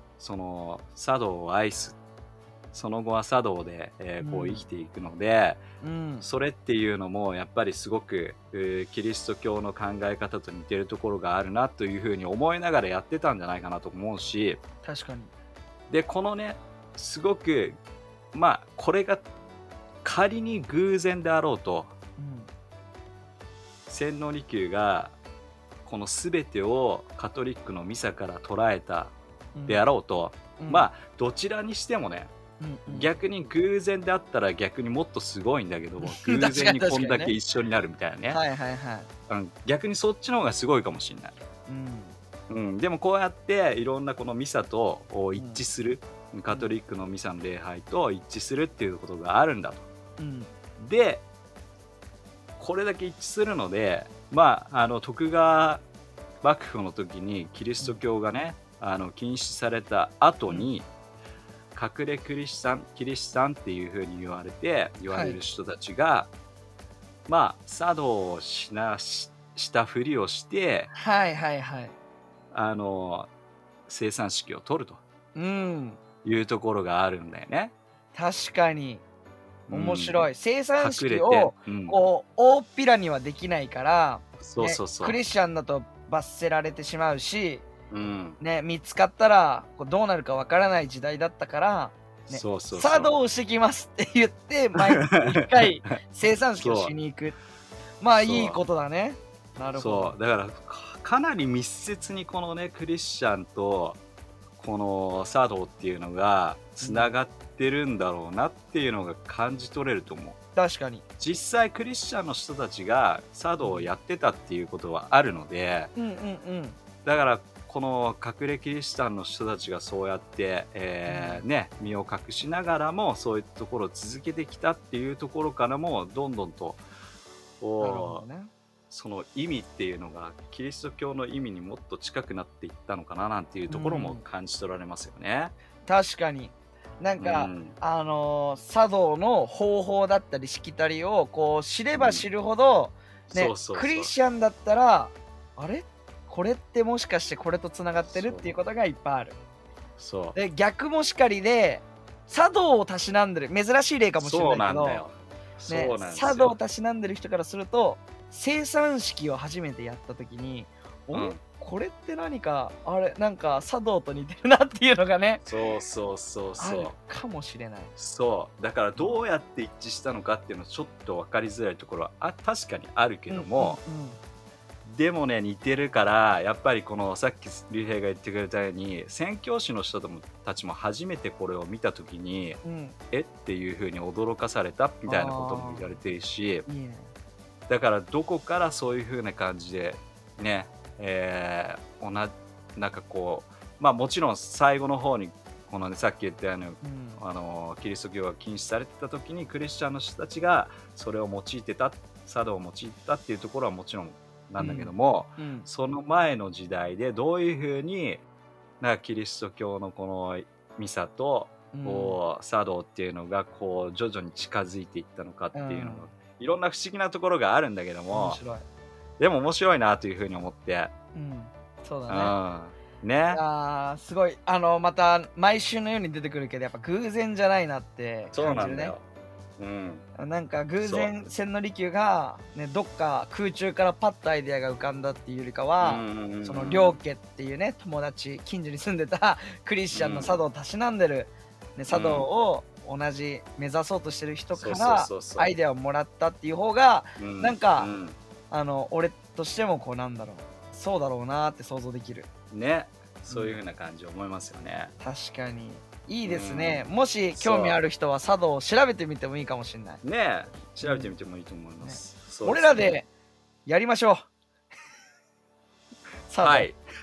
その茶道を愛すその後は茶道で、えーこううん生きていくので、うんそれっていうのもやっぱりすごく、えーキリスト教の考え方と似てるところがあるなというふうに思いながらやってたんじゃないかなと思うし確かにでこのねすごくまあこれが仮に偶然であろうとうん洗脳利休がこの全てをカトリックのミサから捉えたうんであろうと、うんまあどちらにしてもねうんうん逆に偶然であったら逆にもっとすごいんだけど 確偶かに然にこん確だかにけね一緒になるみたいなね。はいはいはいうん逆にそっちの方がすごいかもしれない、うんうん、でもこうやっていろんなこのミサとお一致する、カトリックのミサの礼拝と一致するっていうことがあるんだとうんでこれだけ一致するのでまああの徳川幕府の時にキリスト教がねあの禁止された後に、隠れクリスチャンキリシタンっていうふうに言われて言われる人たちが、まあ茶道をしなししたふりをしてはいはいはいあの生産式を取るとうんいうところがあるんだよね。確かに面白い。い生産隠れ式て、をうんこう大っぴらにはできないからそうそうそう。ねクリスチャンだと罰せられてしまうしうんね見つかったらこうどうなるかわからない時代だったからねそうそうそう茶道をしてきますって 言って毎日1回 生産式をしに行くまあそういいことだねなるそほうだからかかなり密接にこのねクリスチャンとこの茶道っていうのがつながってるんだろうなっていうのが感じ取れると思うど確かに実際クリスチャンの人たちが茶道をやってたっていうことはあるのでうんうんうんだからこの隠れキリシタンの人たちがそうやって、えーね、身を隠しながらもそういうところを続けてきたっていうところからもどんどんとおなるほどねその意味っていうのがキリスト教の意味にもっと近くなっていったのかななんていうところも感じ取られますよね。確かになんか、うんあのー茶道の方法だったりしきたりをこう知れば知るほど、そうねそうそうクリスチャンだったらあれこれってもしかしてこれとつながってるっていうことがいっぱいあるそうで逆もしかりで茶道をたしなんでる珍しい例かもしそれうなないけんどだよ。ねそうなんです茶道をよ。たしなんでる人からすると生産式を初めてやった時に「お、うんこれって何かあれなんか茶道と似てるな」っていうのがねそうそうそうあそるう。かもしれない。そうだからどうやって一致したのかっていうのはちょっと分かりづらいところはあ確かにあるけども、うんうんでもね似てるからやっぱりこのさっき竜兵が言ってくれたように宣教師の人ともたちも初めてこれを見た時にうんえっていうふうに驚かされたみたいなことも言われてるしうんいいね。だからどこからそういうふうな感じでねえー、おななんかこうまあもちろん最後の方にこのねさっき言ったようにうんあのキリスト教が禁止されてた時にクリスチャンの人たちがそれを用いてた茶道を用いてたっていうところはもちろんなんだけども、うんその前の時代でどういうふうになんかキリスト教のこのミサとこう茶道っていうのがこう徐々に近づいていったのかっていうのが、いろんな不思議なところがあるんだけどうん面も白い。でも面白いなというふうに思って。うん、そううだね。んね、あーすごいあのまた毎週のように出てくるけどやっぱ偶然じゃないなってそう感なじんるだねよ。うん、なんか偶然千利休が、ね、どっか空中からパッとアイデアが浮かんだっていうよりかは、うんうんうんうんその両家っていうね友達近所に住んでた クリスチャンの茶道をたしなんでる、ね、茶道を同じ目指そうとしてる人かそうらそうそうそうアイデアをもらったっていう方がうんなんかうんあの俺としてもこうなんだろうそうだろうなって想像できるねそういうふうな感じ思いますよね、確かにいいですね、もし興味ある人は茶道を調べてみてもいいかもしれないねえ調べてみてもいいと思います、そう俺すねらでやりましょう 茶道はい